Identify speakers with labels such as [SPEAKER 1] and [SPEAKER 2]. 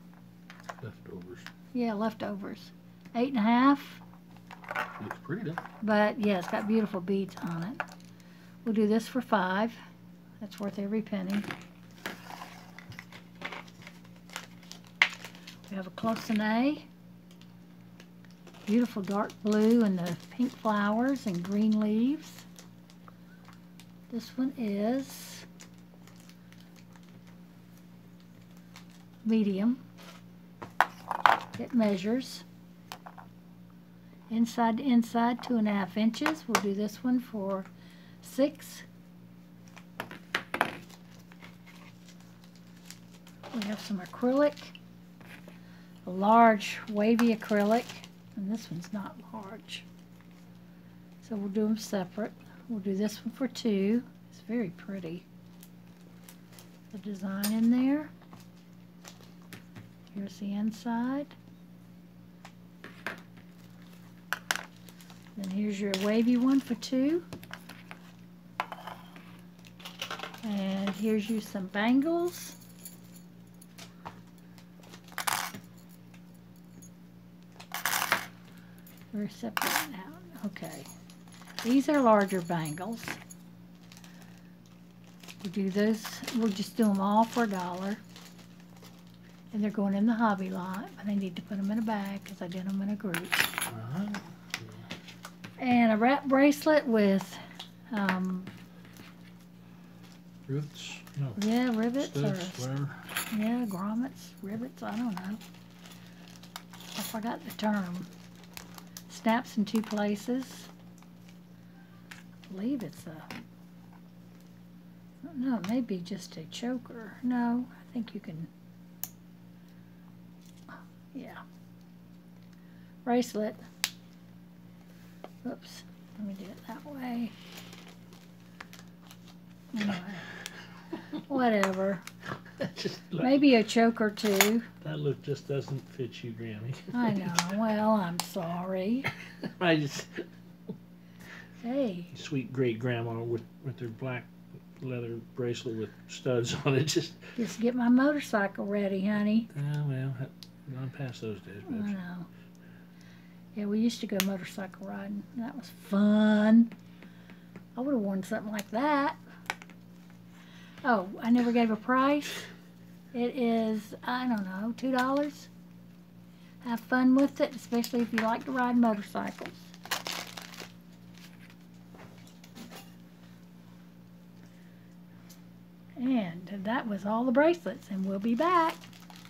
[SPEAKER 1] Leftovers.
[SPEAKER 2] Yeah, leftovers. Eight and a half,
[SPEAKER 1] Looks pretty though.
[SPEAKER 2] but yeah, it's got beautiful beads on it. We'll do this for five. That's worth every penny. We have a cloisonne. Beautiful dark blue and the pink flowers and green leaves. This one is medium. It measures inside to inside two and a half inches. We'll do this one for six. We have some acrylic, large wavy acrylic, and this one's not large. So we'll do them separate. We'll do this one for two. It's very pretty. The design in there. Here's the inside. And here's your wavy one for two. And here's you some bangles. We're separating out. Okay. These are larger bangles. We do those, we'll just do them all for a dollar. And they're going in the hobby lot, but I need to put them in a bag because I did them in a group.
[SPEAKER 1] Uh-huh.
[SPEAKER 2] And a wrap bracelet with, um,
[SPEAKER 1] Roots, no,
[SPEAKER 2] yeah, rivets or, yeah, grommets, rivets, I don't know. I forgot the term. Snaps in two places. I believe it's a, no, it may be just a choker. No, I think you can, yeah. Bracelet. Oops, let me do it that way. Anyway, Whatever. Maybe a choker too.
[SPEAKER 1] that look just doesn't fit you, Grammy.
[SPEAKER 2] I know. Well, I'm sorry.
[SPEAKER 1] I just
[SPEAKER 2] Hey,
[SPEAKER 1] sweet great grandma with with her black leather bracelet with studs on it. Just
[SPEAKER 2] just get my motorcycle ready, honey.
[SPEAKER 1] ah well, gone past those days,
[SPEAKER 2] I know. Yeah, we used to go motorcycle riding. That was fun. I would have worn something like that. Oh, I never gave a price. It is, I don't know, two dollars. Have fun with it, especially if you like to ride motorcycles. And that was all the bracelets, and we'll be back.